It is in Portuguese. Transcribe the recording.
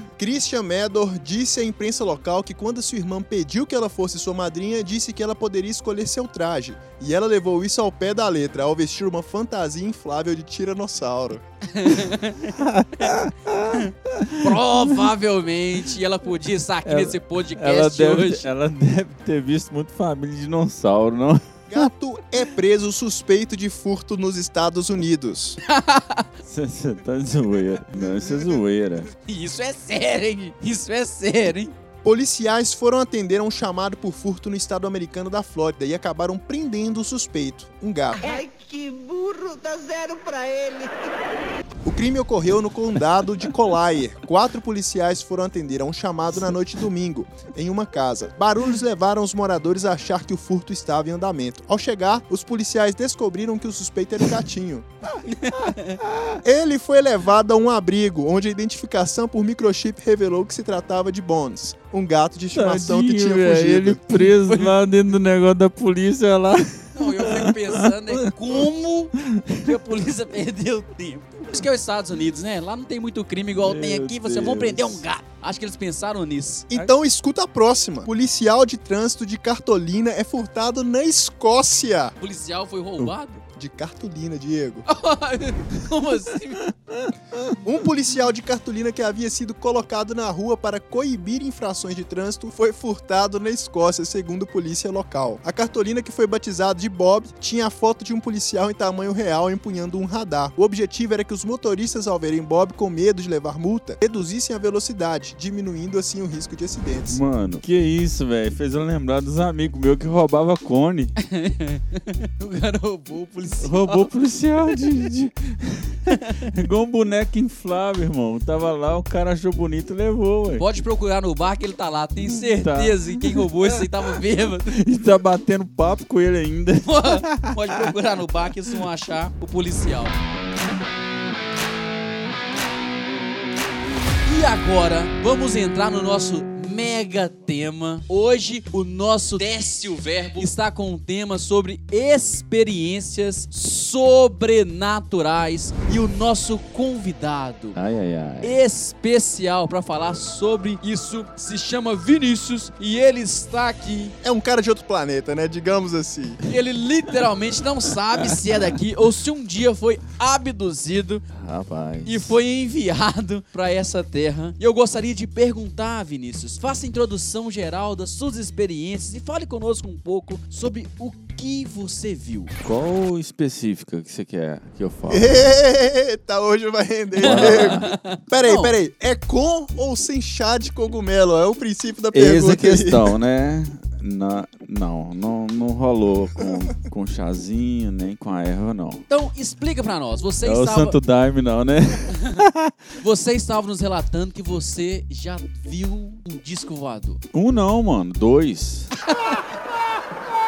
Christian Medor disse à imprensa local que quando sua irmã pediu que ela fosse sua madrinha, disse que ela poderia escolher seu traje. E ela levou isso ao pé da letra, ao vestir uma fantasia inflável de tiranossauro. Provavelmente ela podia estar aqui Ela- nesse Ela podcast deve, hoje. ela deve ter visto muito família de dinossauro, não? Gato é preso suspeito de furto nos Estados Unidos. Você tá zoeira. Não, isso é zoeira. Isso é sério, hein? Isso é sério, hein? Policiais foram atender a um chamado por furto no estado americano da Flórida e acabaram prendendo o suspeito, um gato. Ai, que burro, dá zero pra ele. O crime ocorreu no condado de Collier. Quatro policiais foram atender a um chamado na noite de domingo, em uma casa. Barulhos levaram os moradores a achar que o furto estava em andamento. Ao chegar, os policiais descobriram que o suspeito era um gatinho. Ele foi levado a um abrigo, onde a identificação por microchip revelou que se tratava de Bones, um gato de estimação que Tadinho, tinha velho, fugido. Ele preso lá dentro do negócio da polícia lá. Fico pensando é como que a polícia perdeu tempo. Isso que é os Estados Unidos, né? Lá não tem muito crime igual tem Meu aqui. Você vão Deus. prender um gato. Acho que eles pensaram nisso. Então escuta a próxima. Policial de trânsito de Cartolina é furtado na Escócia. O policial foi roubado? De cartolina, Diego. Como assim? Um policial de cartolina que havia sido colocado na rua para coibir infrações de trânsito foi furtado na Escócia, segundo polícia local. A cartolina, que foi batizada de Bob, tinha a foto de um policial em tamanho real empunhando um radar. O objetivo era que os motoristas, ao verem Bob com medo de levar multa, reduzissem a velocidade, diminuindo assim o risco de acidentes. Mano, que isso, velho. Fez eu lembrar dos amigos meus que roubava cone. O cara roubou o policial. Roubou policial de. de... Igual um boneco inflável, irmão. Tava lá, o cara achou bonito e levou, ué. Pode procurar no bar que ele tá lá. Tenho certeza que quem roubou esse aí tava bêbado. E tá batendo papo com ele ainda. Pode procurar no bar que eles vão achar o policial. E agora, vamos entrar no nosso mega tema. Hoje, o nosso Desce o Verbo está com um tema sobre experiências sobrenaturais. E o nosso convidado Ai, ai, ai. especial para falar sobre isso se chama Vinícius e ele está aqui. É um cara de outro planeta, né? Digamos assim. Ele literalmente não sabe se é daqui ou se um dia foi abduzido rapaz. e foi enviado para essa terra. E eu gostaria de perguntar, Vinícius, faça a introdução geral das suas experiências e fale conosco um pouco sobre o que você viu. Qual específica que você quer que eu fale? Eita, hoje vai render. peraí, Não. peraí. É com ou sem chá de cogumelo? É o princípio da pergunta. a questão, né? Na- não, não, não rolou com, com chazinho, nem com a erva, não. Então, explica pra nós. Você É o estava, Santo Daime, não, né? você estava nos relatando que você já viu um disco voador. Um não, mano. Dois.